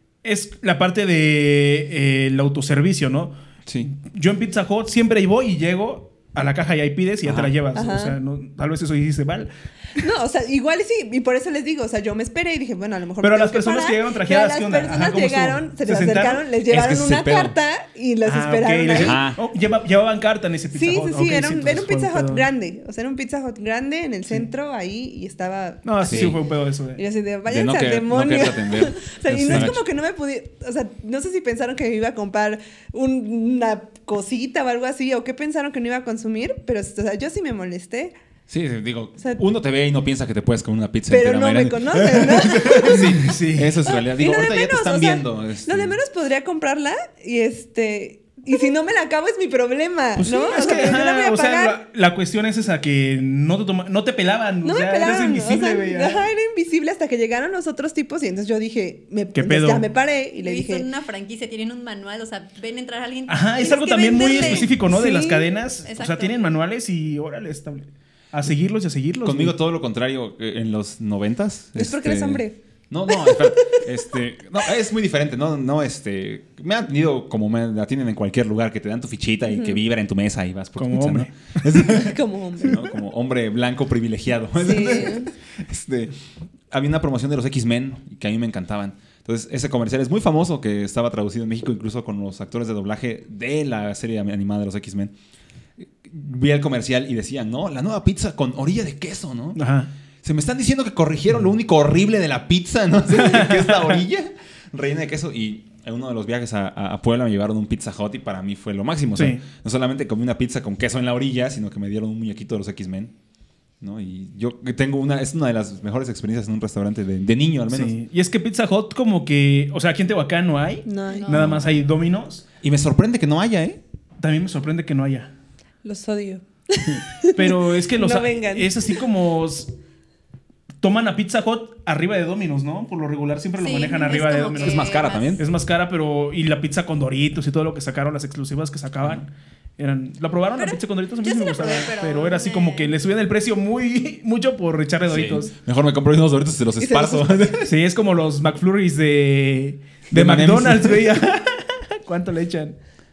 es la parte de eh, el autoservicio, ¿no? Sí. Yo en Pizza Hut siempre ahí voy y llego a la caja y ahí pides y ya Ajá. te la llevas. Ajá. O sea, no- tal vez eso hiciste mal. No, o sea, igual y sí, y por eso les digo, o sea, yo me esperé y dije, bueno, a lo mejor. Pero me las tengo personas parar. que llegaron trajeadas, Pero ¿qué onda? Las Ajá, personas ¿cómo estuvo? llegaron, se ¿Se les sentaron? acercaron, les que llevaron ese es el una pedo. carta y las Ah, esperaron. ok, les- ahí. Ah. Oh, lleva- llevaban carta en ese Pizza Sí, Hut. sí, Ok, sí, era, un, entonces era un fue Pizza Hut pedo. grande. O sea, era un Pizza Hut grande en el centro, ahí, y estaba... No, sí, Sí. sí fue un pedo eso. Y eh. yo así de, váyanse no al querer- no demonio. querer atender. o sea, y Es no es una- como que no me pude... O sea, no sé si pensaron que iba a comprar un- una cosita o algo así, o qué pensaron que no iba a consumir, pero o sea, yo sí me molesté, Sí, digo, O sea, uno te ve y no piensa que te puedes comer una pizza pero entera, no me Mayrani. conocen, ¿no? Sí, sí. Eso es realidad. Digo, Y lo de ahorita ya te menos, están o sea, viendo. este. Lo de menos podría comprarla y este... Y si no me la acabo es mi problema, Pues sí, ¿no? es o sea, que, yo la ajá, voy a o sea, pagar. la, la cuestión es esa que no te toma- no te pelaban, No o me sea, eres pelaron. o invisible, sea, güey. ajá, era invisible hasta que llegaron los otros tipos y entonces yo dije, me, ¿Qué entonces pedo? ya me paré y le Y dije, Son una franquicia, tienen un manual, o sea, ven entrar a alguien. Ajá, es tienes algo que también muy venderle. específico, ¿no? De Sí. las cadenas. O sea, Exacto. tienen manuales y órale, estable. A seguirlos y a seguirlos. Conmigo güey. todo lo contrario, eh, en los noventas. este, Es porque eres hombre. No, no, espera. este, no, es muy diferente. No, no, este. Me han atendido como me atienden en cualquier lugar, que te dan tu fichita y que vibra en tu mesa y vas por tu Como pizza, ¿no? hombre. como Sí, hombre. ¿no? Como hombre blanco privilegiado. Sí. Este, había una promoción de los X-Men que a mí me encantaban. Entonces, ese comercial es muy famoso que estaba traducido en México, incluso con los actores de doblaje de la serie animada de los X-Men. Vi el comercial y decía, no, la nueva pizza con orilla de queso, ¿no? Ajá. Se me están diciendo que corrigieron lo único horrible de la pizza, ¿no? que es la orilla rellena de queso. Y en uno de los viajes a, a- a Puebla me llevaron un Pizza Hut y para mí fue lo máximo. O sea, Sí. no solamente comí una pizza con queso en la orilla, sino que me dieron un muñequito de los X-Men. ¿no? Y yo que tengo una, es una de las mejores experiencias en un restaurante de, de niño al menos. Sí. Y es que Pizza Hut, como que. O sea, aquí en Tehuacán no hay. No, hay- No. Nada más hay Dominos. Y me sorprende que no haya, ¿eh? También me sorprende que no haya. los odio. Pero es que los. No vengan. Es así como. s- Toman a Pizza Hut arriba de Dominos, ¿no? Por lo regular siempre lo Sí, manejan es arriba de como Dominos. que Es más cara también. Es más cara, pero. Y la pizza con doritos y todo lo que sacaron, las exclusivas que sacaban. Eran, ¿La probaron la Pero pizza con doritos? A mí yo sí sí me la gustaba. probé, pero, pero era así me- como que le subían el precio muy mucho por echarle doritos. Sí. Mejor me compro unos doritos y se los Y se los esparzo. Sí, es como los McFlurries de, de, De M&M's. McDonald's, güey. ¿Cuánto le echan?